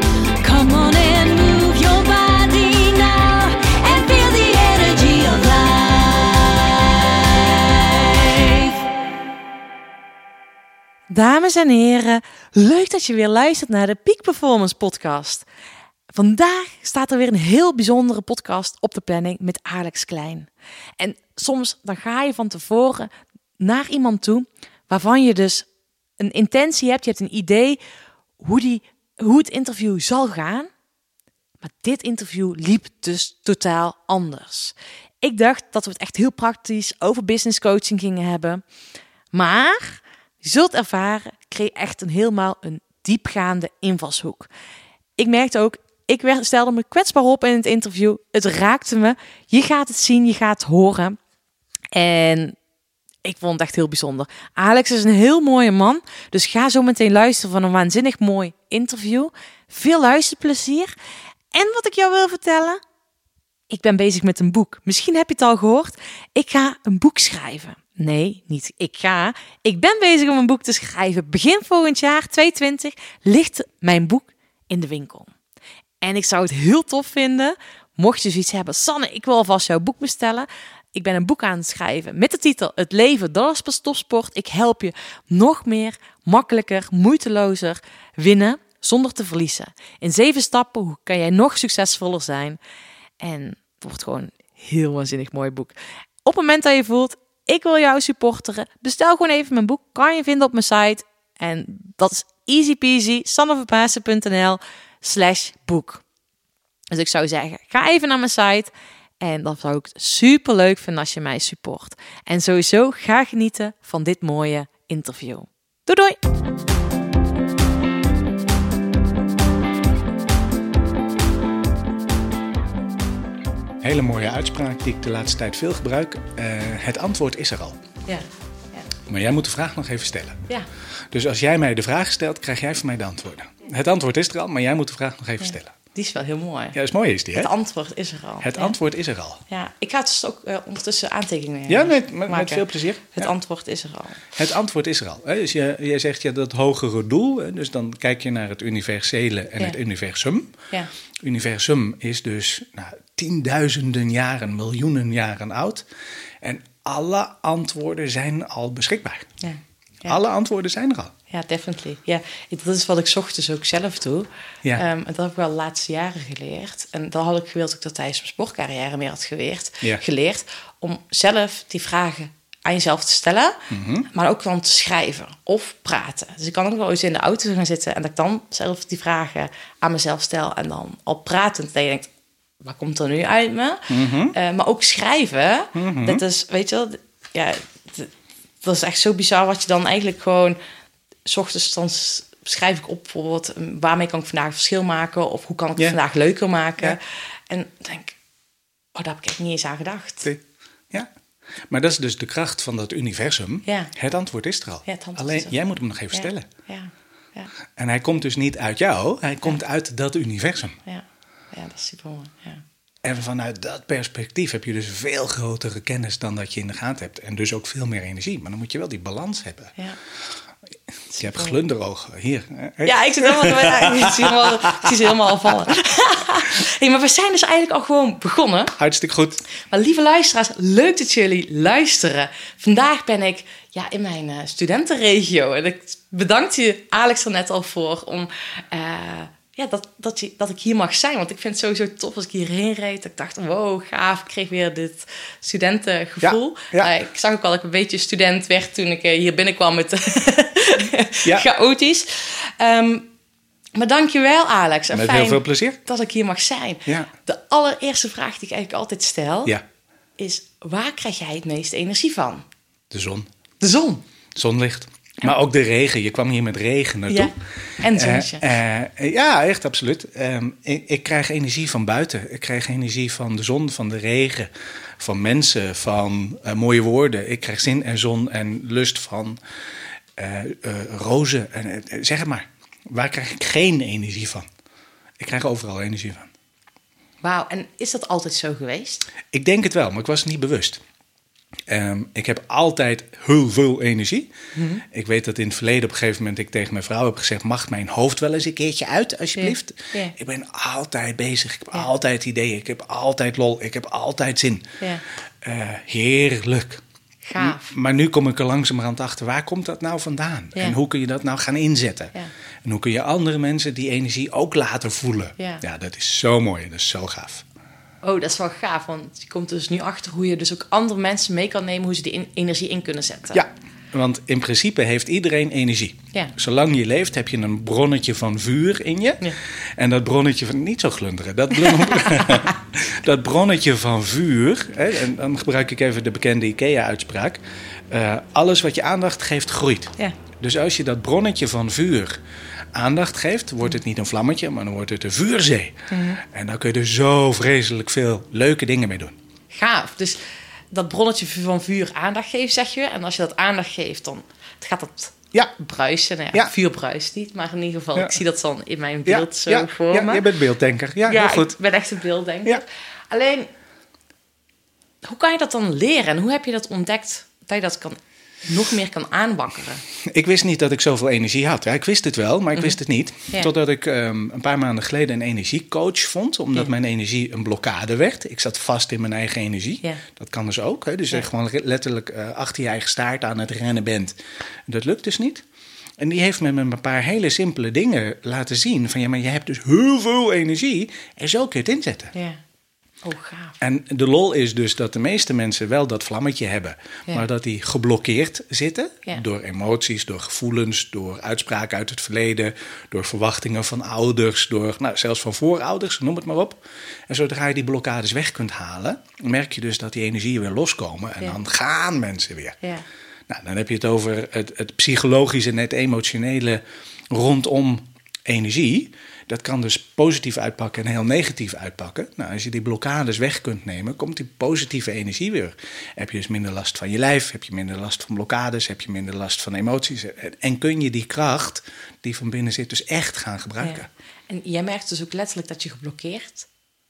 Come on and move your body now and feel the energy of life. Dames en heren, leuk dat je weer luistert naar de Peak Performance Podcast. Vandaag staat er weer een heel bijzondere podcast op de planning met Alex Klein. En soms dan ga je van tevoren naar iemand toe waarvan je dus een intentie hebt, je hebt een idee hoe, die, hoe het interview zal gaan. Maar dit interview liep dus totaal anders. Ik dacht dat we het echt heel praktisch over business coaching gingen hebben. Maar je zult ervaren, ik kreeg echt een helemaal een diepgaande invalshoek. Ik merkte ook, ik stelde me kwetsbaar op in het interview. Het raakte me. Je gaat het zien, je gaat het horen. En ik vond het echt heel bijzonder. Alex is een heel mooie man. Dus ga zo meteen luisteren van een waanzinnig mooi interview. Veel luisterplezier. En wat ik jou wil vertellen. Ik ben bezig met een boek. Misschien heb je het al gehoord. Ik ga een boek schrijven. Nee, niet ik ga. Ik ben bezig om een boek te schrijven. Begin volgend jaar, 2020, ligt mijn boek in de winkel. En ik zou het heel tof vinden, mocht je zoiets hebben. Sanne, ik wil alvast jouw boek bestellen. Ik ben een boek aan het schrijven met de titel Het leven, pas topsport. Ik help je nog meer, makkelijker, moeitelozer winnen zonder te verliezen. In zeven stappen hoe kan jij nog succesvoller zijn. En het wordt gewoon een heel waanzinnig mooi boek. Op het moment dat je voelt, ik wil jou supporteren, bestel gewoon even mijn boek. Kan je vinden op mijn site. En dat is easy peasy, sanneverpaasen.nl slash boek. Dus ik zou zeggen, ga even naar mijn site. En dan zou ik super leuk vinden als je mij support. En sowieso ga genieten van dit mooie interview. Doei doei! Hele mooie uitspraak die ik de laatste tijd veel gebruik. Eh, het antwoord is er al. Ja, Maar jij moet de vraag nog even stellen. ja. Dus als jij mij de vraag stelt, krijg jij van mij de antwoorden. Het antwoord is er al, maar jij moet de vraag nog even stellen. Die is wel heel mooi. Ja, dat is mooi is die, hè? Het antwoord is er al. Het Ja. antwoord is er al. Ja, ik ga dus ook eh, ondertussen aantekeningen Ja, met, met, veel plezier. Het Ja. antwoord is er al. Het antwoord is er al. Dus je, jij zegt ja, dat hogere doel. Dus dan kijk je naar het universele en Ja. het universum. Ja, universum is dus nou, tienduizenden jaren, miljoenen jaren oud. En alle antwoorden zijn al beschikbaar. ja. Ja. Alle antwoorden zijn er al. Ja, definitely. Ja, ik- dat is wat ik 's ochtends ook zelf doe. Ja. Ehm, en dat heb ik wel de laatste jaren geleerd. En dat had ik gewild dat ik dat tijdens mijn sportcarrière meer had geleerd. Ja. geleerd om zelf die vragen aan jezelf te stellen, Mhm. maar ook dan te schrijven of praten. Dus ik kan ook wel eens in de auto gaan zitten en dat ik dan zelf die vragen aan mezelf stel en dan al pratend dat je denkt, wat komt er nu uit me? Mhm. Eh, maar ook schrijven, dat is, weet je wel, ja, dat is echt zo bizar wat je dan eigenlijk gewoon, s ochtends dan schrijf ik op bijvoorbeeld, eh, waarmee kan ik vandaag verschil maken of hoe kan ik het vandaag leuker maken? En dan denk oh, daar heb ik echt niet eens aan gedacht. Nee. Ja. Maar dat is dus de kracht van dat universum. Ja. Het antwoord is er al. Ja, Alleen er. jij moet hem nog even Ja, stellen. Ja, ja, En hij komt dus niet uit jou, hij komt uit dat universum. ja, ja, dat is super mooi. Ja. En vanuit dat perspectief heb je dus veel grotere kennis dan dat je in de gaten hebt. En dus ook veel meer energie. Maar dan moet je wel die balans hebben. Ja. Je hebt glunderogen. Hier. Ja, ik zit helemaal, ja, ik zie, helemaal, ik zie ze helemaal al vallen. hey, maar we zijn dus eigenlijk al gewoon begonnen. Hartstikke goed. Maar lieve luisteraars, leuk dat jullie luisteren. Vandaag ben ik ja, in mijn eh, studentenregio. En ik bedank je, Alex, er net al voor om, eh, ja, dat, dat, je, dat ik hier mag zijn. Want ik vind het sowieso tof als ik hierheen reed. Ik dacht, wow, gaaf. Ik kreeg weer dit studentengevoel. Ja, ja. Eh, ik zag ook al dat ik een beetje student werd toen ik eh, hier binnenkwam met Ja. chaotisch. Ehm, maar dankjewel, Alex. En Met fijn heel veel plezier. dat ik hier mag zijn. Ja. De allereerste vraag die ik eigenlijk altijd stel Ja, is: waar krijg jij het meeste energie van? de zon. De zon. Zonlicht. Maar ook de regen. Je kwam hier met regen naartoe. Ja. En zonnetje. Eh, eh, ja, echt, absoluut. Ehm, ik, ik krijg energie van buiten. Ik krijg energie van de zon, van de regen, van mensen, van eh, mooie woorden. Ik krijg zin en zon en lust van eh, eh, rozen. En, eh, zeg het maar. Waar krijg ik geen energie van? Ik krijg overal energie van. Wauw, en is dat altijd zo geweest? Ik denk het wel, maar ik was het niet bewust. Ehm, ik heb altijd heel veel energie. Ik weet dat in het verleden op een gegeven moment ik tegen mijn vrouw heb gezegd: Mag mijn hoofd wel eens een keertje uit, alsjeblieft? Ja, ja. Ik ben altijd bezig. Ik heb altijd ideeën. Ik heb altijd lol. Ik heb altijd zin. Ja. Eh, heerlijk. Gaaf. Maar nu kom ik er langzamerhand achter, waar komt dat nou vandaan? Ja. En hoe kun je dat nou gaan inzetten? Ja. En hoe kun je andere mensen die energie ook laten voelen? Ja. dat is zo mooi. Dat is zo gaaf. Oh, dat is wel gaaf, want je komt dus nu achter hoe je dus ook andere mensen mee kan nemen hoe ze die in- energie in kunnen zetten. Ja, want in principe heeft iedereen energie. Ja. Zolang je leeft heb je een bronnetje van vuur in je. Ja. En dat bronnetje van... Niet zo glunderen. Dat, dat bronnetje van vuur... Hè, en dan gebruik ik even de bekende IKEA-uitspraak. eh, alles wat je aandacht geeft, groeit. Ja. Dus als je dat bronnetje van vuur aandacht geeft... wordt het niet een vlammetje, maar dan wordt het een vuurzee. Mhm. En dan kun je er zo vreselijk veel leuke dingen mee doen. Gaaf. Dus dat bronnetje van vuur aandacht geven, zeg je. En als je dat aandacht geeft, dan gaat dat Ja, bruisen. Nou ja, Ja. Vuur bruist niet, maar in ieder geval, Ja. ik zie dat dan in mijn ja, beeld zo ja, voor ja, me. je bent beelddenker. Ja, ja, heel goed. ik ben echt een beelddenker. Ja. Alleen, hoe kan je dat dan leren? En hoe heb je dat ontdekt dat je dat kan, nog meer kan aanwakkeren? Ik wist niet dat ik zoveel energie had. Ja, ik wist het wel, maar ik wist het niet. Mhm. Ja. Totdat ik ehm, een paar maanden geleden een energiecoach vond. Omdat Ja. mijn energie een blokkade werd. Ik zat vast in mijn eigen energie. Dat kan dus ook. Hè? Dus je gewoon letterlijk eh, achter je eigen staart aan het rennen bent. Dat lukt dus niet. En die heeft me met een paar hele simpele dingen laten zien. Van ja, maar je hebt dus heel veel energie. En zo kun je het inzetten. Ja. Oh, gaaf. En de lol is dus dat de meeste mensen wel dat vlammetje hebben, Ja. maar dat die geblokkeerd zitten Ja. door emoties, door gevoelens, door uitspraken uit het verleden, door verwachtingen van ouders, door nou, zelfs van voorouders, noem het maar op. En zodra je die blokkades weg kunt halen, merk je dus dat die energieën weer loskomen en Ja. dan gaan mensen weer. Ja. Nou, dan heb je het over het, het psychologische en het emotionele rondom energie. Dat kan dus positief uitpakken en heel negatief uitpakken. Nou, als je die blokkades weg kunt nemen, komt die positieve energie weer. Heb je dus minder last van je lijf, heb je minder last van blokkades, heb je minder last van emoties. En, kun je die kracht die van binnen zit dus echt gaan gebruiken. Ja. En jij merkt dus ook letterlijk dat je geblokkeerd